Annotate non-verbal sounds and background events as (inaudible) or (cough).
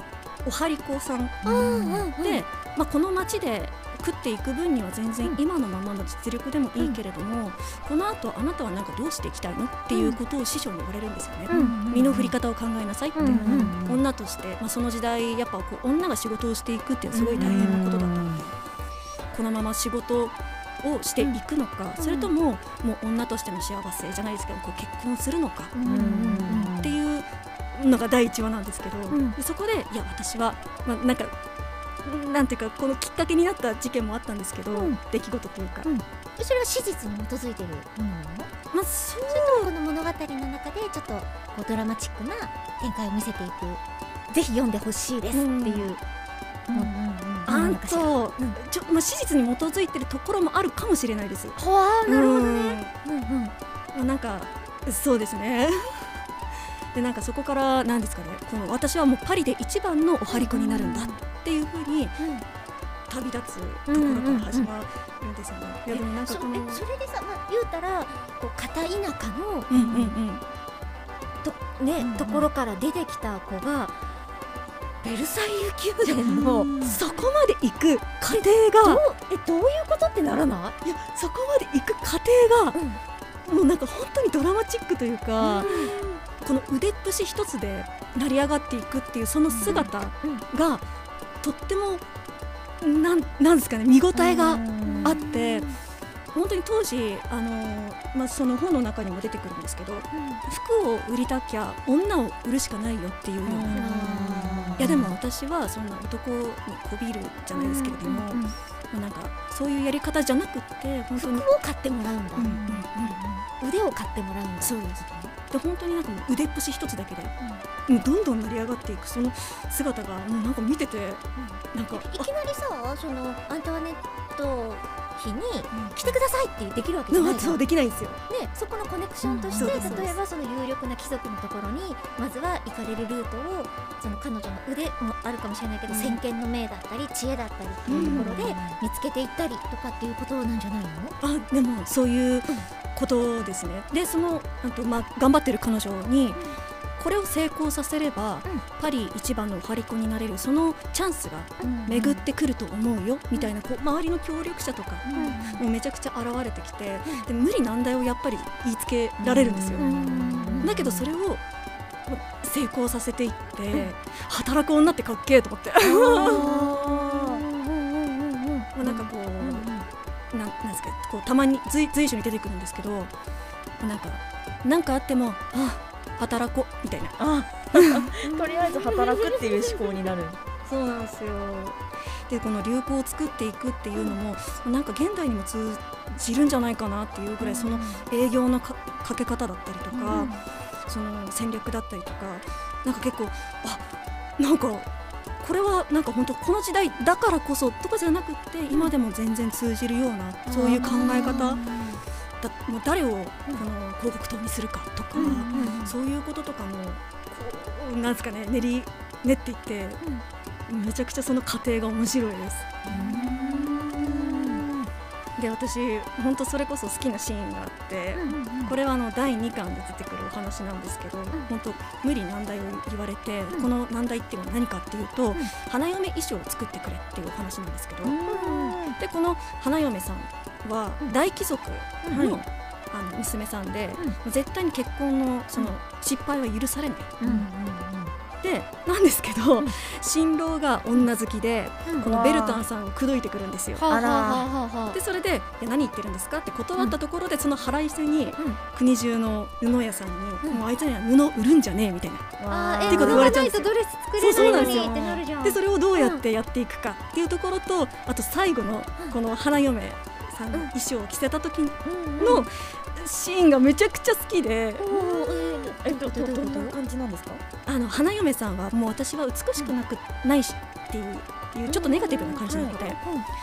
おはりこさんで、うんうんうんまあ、この町で食っていく分には全然うん今のままの実力でもいいけれども、この後あなたはなんかどうしていきたいのっていうことを師匠に言われるんですよね。うん身の振り方を考えなさいって、うんうんうん女として、まあ、その時代やっぱこう女が仕事をしていくっていうのはすごい大変なことだったこのまま仕事をしていくのか、うんそれとももう女としての幸せじゃないですけどこう結婚するのかうんうんっていうのが第一話なんですけど、んでそこでいや私は、まあ、なんかなんていうかこのきっかけになった事件もあったんですけど、うん出来事というか、うんうんそれは史実に基づいてるものなの？まあそうこの物語の中でちょっとこうドラマチックな展開を見せていくぜひ読んでほしいですっていう、ものなあんのかしらと、うんちょまあ、史実に基づいてるところもあるかもしれないです。ほわーなるほどね、ねうんうん、まあ、なんかそうですね (laughs) でなんかそこからなんですかねこの私はもうパリで一番のおはりこになるんだっていうふうに旅立つところから始まるんですよね。いやでもなんかそこのえそれでさ、まあ、言うたらこう片田舎のうんうんうんと,、ねうんうんところから出てきた子がベルサイユ宮殿のうんそそこまで行く過程どがうえどういうことってならないやそこまで行く過程がい、うんもうなんか本当にドラマチックというか、うこの腕っぷし一つで成り上がっていくっていうその姿が、うんうんとってもなんなんですかね見応えが、んあって本当に当時あのー、まあ、その本の中にも出てくるんですけど服を売りたきゃ女を売るしかないよっていうような、うんいやでも私はそんな男に媚びるじゃないですけれども、うんうんうんもうなんかそういうやり方じゃなくって本当に、服を買ってもらうんだ、うんうん腕を買ってもらうんだそうですねで本当になんかもう腕っぷし一つだけで、もうどんどん成り上がっていくその姿がもうなんか見てて、なんかいきなりさそのアントワネット妃に来てくださいってできるわけじゃななんいかじゃ、そうんできないんですよ。ね、そこのコネクションとして、うんそうです例えばその有力な貴族のところにまずは行かれるルートをその彼女の腕もあるかもしれないけど、うん先見の明だったり知恵だったりっていうところで見つけていったりとかっていうことなんじゃないの、あでもそういうことですね、でそのあと、まあ、頑張ってる彼女に、これを成功させれば、うんパリ一番のお張り子になれるそのチャンスが巡ってくると思うよ、みたいなこう周りの協力者とかうんもうめちゃくちゃ現れてきて、で無理難題をやっぱり言いつけられるんですよ、うんうんだけどそれれをまあ成功させていって、働く女ってかっけえと思って、うんうんうんうんうんもう (laughs) なんかこう、うんなんなんですかこうたまに随随所に出てくるんですけどなんかなんかあってもあ働こうみたいなあ (laughs) とりあえず働くっていう思考になるそうなんですよでこの流行を作っていくっていうのもなんか現代にも通じるんじゃないかなっていうぐらいその営業のかかけ方だったりとか、その戦略だったりとかなんか結構あなんかこれはなんか本当この時代だからこそとかじゃなくって今でも全然通じるようなそういう考え方だもう誰をこの広告塔にするかとか、うんそういうこととかもこうなんですかね練り練っていって、めちゃくちゃその過程が面白いです。で私本当それこそ好きなシーンがあって、これはあの第2巻で出てくるお話なんですけど、本当無理難題を言われて、うんこの難題っていうのは何かっていうと、ん花嫁衣装を作ってくれっていうお話なんですけど、でこの花嫁さんはうん大貴族の,、うんあの娘さんで、絶対に結婚のその失敗は許されない、ででなんですけど新郎が女好きでうんこのベルタンさんを口説いてくるんですよ。あらでそれで「いや何言ってるんですか?」って断ったところでその腹いせにん国中の布屋さんに「もうあいつには布売るんじゃねえ」みたいなあわーえて布こと言わがれちなゃうんいですとよドレス作れないのにそうそうなんですよってなるじゃんでそれをどうやってやっていくかっていうところと、あと最後のこの花嫁さんの衣装を着せた時のうんシーンがめちゃくちゃ好きで、おーえーえどどどどんなど感じなんですかあの花嫁さんはもう私は美しくなく、ないしっていう。っていうちょっとネガティブな感じなので、